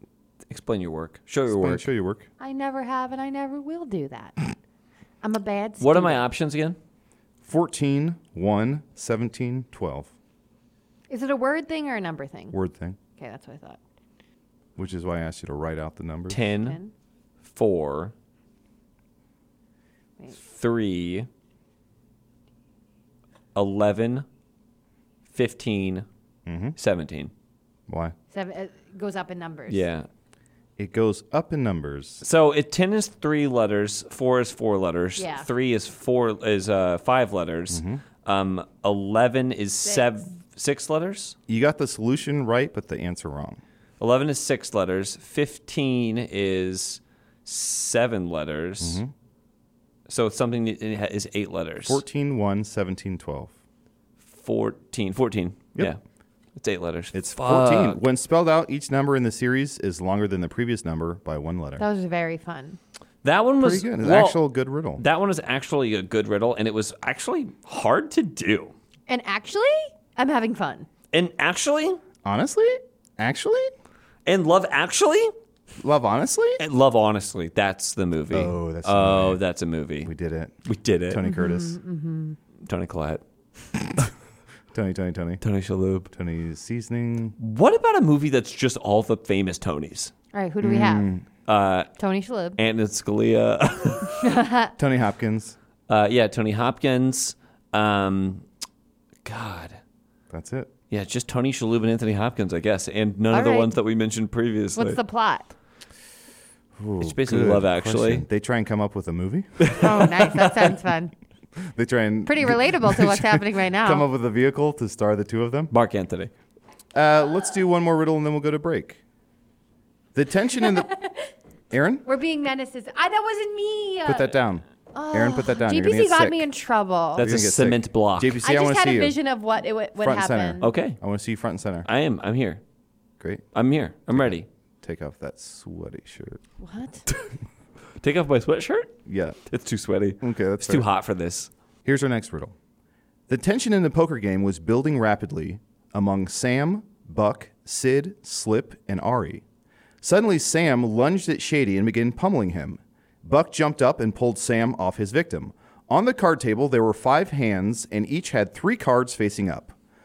Explain your work. Show your Explain- work. Show your work. I never have and I never will do that. I'm a bad What are my student. options again? 14, 1, 17, 12. Is it a word thing or a number thing? Word thing, Okay, that's what I thought. which is why I asked you to write out the numbers. 10, 4, 3, 11, 15, 17. Why? Seven it goes up in numbers. Yeah. It goes up in numbers. So it ten is three letters, four is four letters, Yeah. three is four is uh, five letters, um, eleven is sev- six letters. You got the solution right, but the answer wrong. 11 is six letters. 15 is seven letters. Mm-hmm. So it's something that it ha- is eight letters. 14, 1, 17, 12. 14. 14. Yep. Yeah. It's eight letters. It's Fuck. 14. When spelled out, each number in the series is longer than the previous number by one letter. That was very fun. That one was Pretty good. An well, actual good riddle. That one was actually a good riddle, and it was actually hard to do. And actually, I'm having fun. And actually, honestly? Actually? and love actually, Love honestly? and love honestly. That's the movie. Oh, that's a oh, that's a movie. We We, did it. did it. Tony Mm-hmm. Tony, Tony Curtis. Collette, Tony, Tony, Tony. Tony Shalhoub. Tony Seasoning. What about a movie that's just all the famous Tonys? All right, who do we Mm, have? Uh, Tony Shalhoub. Antonin Scalia. Tony Hopkins. Uh, yeah, Tony Hopkins. Um, God. That's it. Yeah, it's just Tony Shalhoub and Anthony Hopkins, I guess, and none All of the right. ones that we mentioned previously. What's the plot? it's basically Good Love Actually. question. They try and come up with a movie. Oh, nice. That sounds fun. they try and Pretty relatable to what's happening right now. come up with a vehicle to star the two of them. Mark Anthony. Uh, let's do one more riddle and then we'll go to break. The tension in the. Aaron, We're being menaces. I, that wasn't me. put that down. Aaron, put that down. You're gonna GPC get got sick. me in trouble. That's You're a gonna get cement sick. block. JPC, I I, want just to had see a you. vision of what it would what Front and center. Oh. happened. Okay, I want to see you front and center. I am. I'm here. Great. I'm here. I'm ready. Take off that sweaty shirt. What? Take off my sweatshirt. Yeah. It's too sweaty. Okay, it's that's too fair. hot for this. Here's our next riddle. The tension in the poker game was building rapidly among Sam, Buck, Sid, Slip, and Ari. Suddenly, Sam lunged at Shady and began pummeling him. Buck jumped up and pulled Sam off his victim. On the card table, there were five hands, and each had three cards facing up.